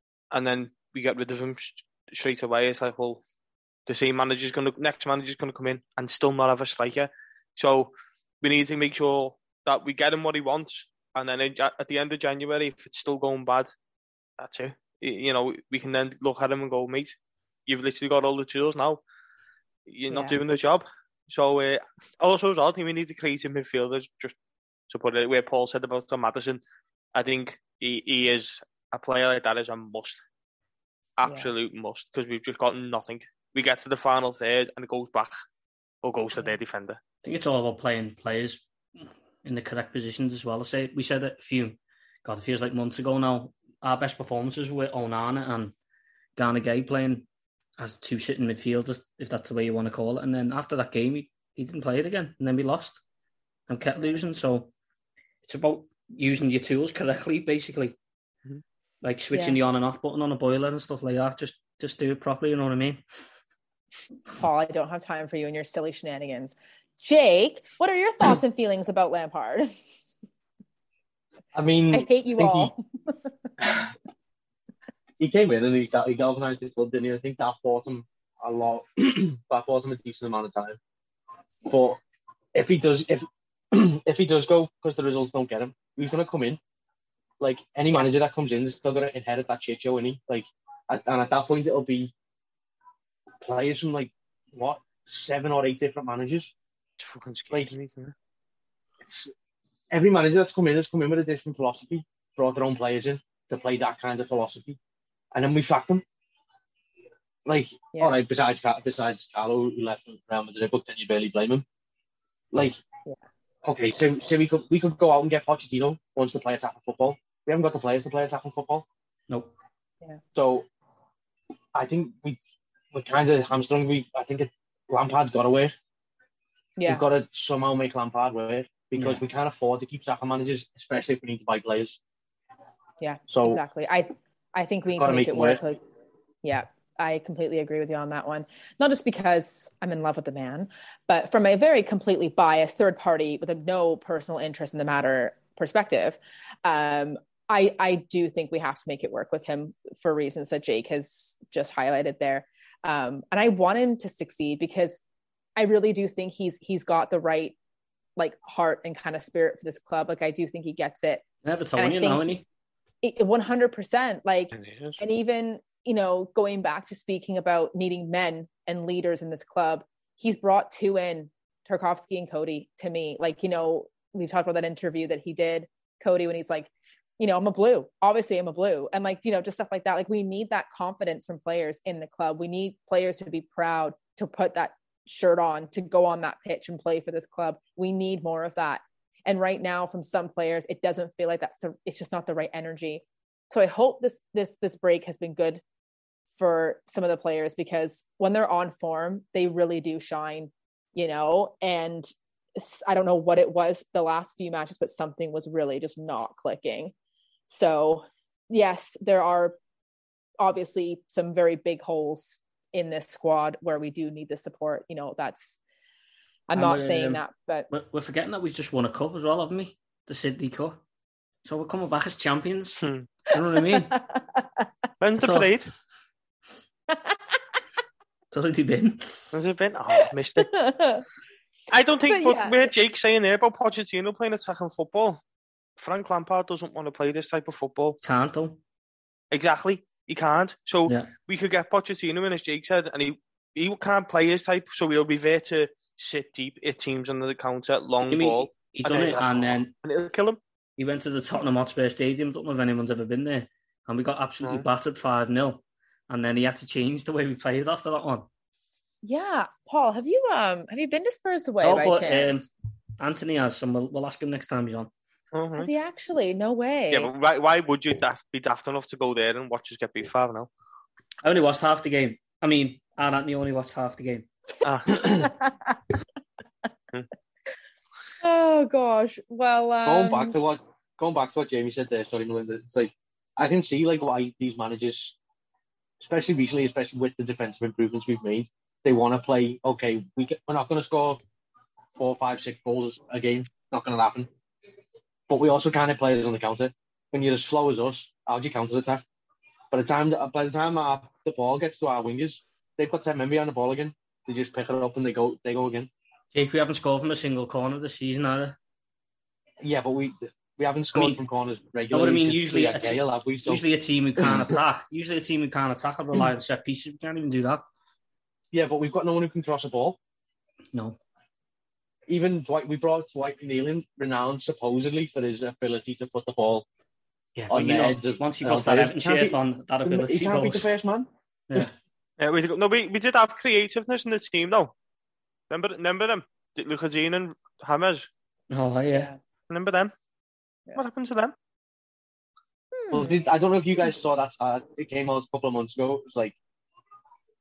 and then we get rid of him st- straight away. It's like, well, the same manager's going to next manager's going to come in and still not have a striker. So we need to make sure that we get him what he wants, and then at the end of January, if it's still going bad, that's it. You know, we can then look at him and go, mate, you've literally got all the tools now. You're not Yeah. doing the job. So uh, also I think we need to create a midfielders. Just to put it where Paul said about Tom Maddison, I think he, he is a player like that is a must, absolute must, because we've just got nothing. We get to the final third and it goes back or goes to their defender. Think it's all about playing players in the correct positions as well. I say we said it a few, God, it feels like months ago now. Our best performances were Onana and Gana Gueye playing as two sitting midfielders, if that's the way you want to call it. And then after that game, he, he didn't play it again, and then we lost and kept losing. So it's about using your tools correctly, basically, Mhm. like switching the on and off button on a boiler and stuff like that. Just just do it properly. You know what I mean? Paul, I don't have time for you and your silly shenanigans. Jake, what are your thoughts and feelings about Lampard? I mean, I hate you think all. he came in and he, he galvanized the club, didn't he? I think that bought him a lot. that bought him a decent amount of time. But if he does, if if he does go because the results don't get him, who's going to come in. Like any manager that comes in is still going to inherit that shit show, is he? Like, at, and at that point, it'll be players from like what seven or eight different managers. It's fucking Like- isn't it? It's every manager that's come in has come in with a different philosophy, brought their own players in to play that kind of philosophy, and then we fact them. Like, Yeah. all right, besides Ca- besides Carlo who left Real Madrid, but can you barely blame him? Like, Yeah. okay, so so we could we could go out and get Pochettino wants to play attacking football. We haven't got the players to play attacking football, Nope. Yeah. so I think we we're kind of hamstrung. We I think it, Lampard's got to work. Yeah. We've got to somehow make Lampard work because Yeah. we can't afford to keep sacking managers, especially if we need to buy players. Yeah, So exactly. I I think we need Gotta make, it work. work. Yeah, I completely agree with you on that one. Not just because I'm in love with the man, but from a very completely biased third party with a no personal interest in the matter perspective, um, I I do think we have to make it work with him for reasons that Jake has just highlighted there. Um, and I want him to succeed because I really do think he's he's got the right like heart and kind of spirit for this club. Like I do think he gets it. Never And told I think- One hundred percent. Like And it is. and even you know going back to speaking about needing men and leaders in this club he's brought two in Tarkowski and Coady to me like you know we've talked about that interview that he did cody when he's like you know i'm a blue obviously i'm a blue and like you know just stuff like that like we need that confidence from players in the club we need players to be proud to put that shirt on to go on that pitch and play for this club we need more of that and right now from some players it doesn't feel like that's the it's just not the right energy so I hope this this this break has been good for some of the players because when they're on form, they really do shine, you know. And I don't know what it was the last few matches, but something was really just not clicking. So yes, there are obviously some very big holes in this squad where we do need the support. You know, that's I'm And not saying um, that, but We're, we're forgetting that we've just won a cup as well, haven't we? The Sydney Cup. So we're coming back as champions. Hmm. You know what I mean? When's the So- parade? It's already been. Has it been? Oh, I missed it. I don't think, But but yeah. where Jake's saying there about Pochettino playing attacking football, Frank Lampard doesn't want to play this type of football. Can't though. Exactly. He can't. So Yeah. we could get Pochettino in, as Jake said, and he, he can't play his type, so he'll be there to sit deep, hit teams under the counter, long You mean, ball, he done know, it and then and it'll kill him. he went to the Tottenham Hotspur Stadium. Don't know if anyone's ever been there. And we got absolutely No. battered 5 0. And then he had to change the way we played after that one. yeah, Paul, have you um have you been to Spurs away No, by but, chance? Anthony has some. We'll, we'll ask him next time he's on. Mhm. Has he actually? No way. Yeah, but why, why would you daft, be daft enough to go there and watch us get beat 5 now? I only watched half the game. I mean, Aaron Anthony only watched half the game. Ah, oh gosh. Well, um, going back to what going back to what Jamie said there, sorry, Melinda, it's like I can see like why these managers, especially recently, especially with the defensive improvements we've made, they want to play. Okay, we get, we're not going to score four, five, six goals a game. Not going to happen. But we also can't hit players on the counter. When you're as slow as us, how do you counter attack? By the time that, by the time our, the ball gets to our wingers, they've got ten men behind the ball again. They just pick it up and they go they go again. Jake, we haven't scored from a single corner this season either. Yeah, but we we haven't scored mean- from corners I regularly. mean, since usually a had Gale, we? So- Usually a team who can't attack. Usually a team who can't attack will rely on set pieces. We can't even do that. Yeah, but we've got no one who can cross a ball. No. Even Dwight, we brought Dwight McNeil in, renowned supposedly for his ability to put the ball. Yeah, On the know, heads of once he our puts that players. Everton He can't shirt be- on, that He can't be the first man. yeah, we, no, we, we did have creativeness in the team, though. Remember, remember them? Lucas Digne and Hammers. Oh yeah. Remember them? Yeah. What happened to them? Hmm. Well, did, I don't know if you guys saw that. Uh, it came out a couple of months ago. It was like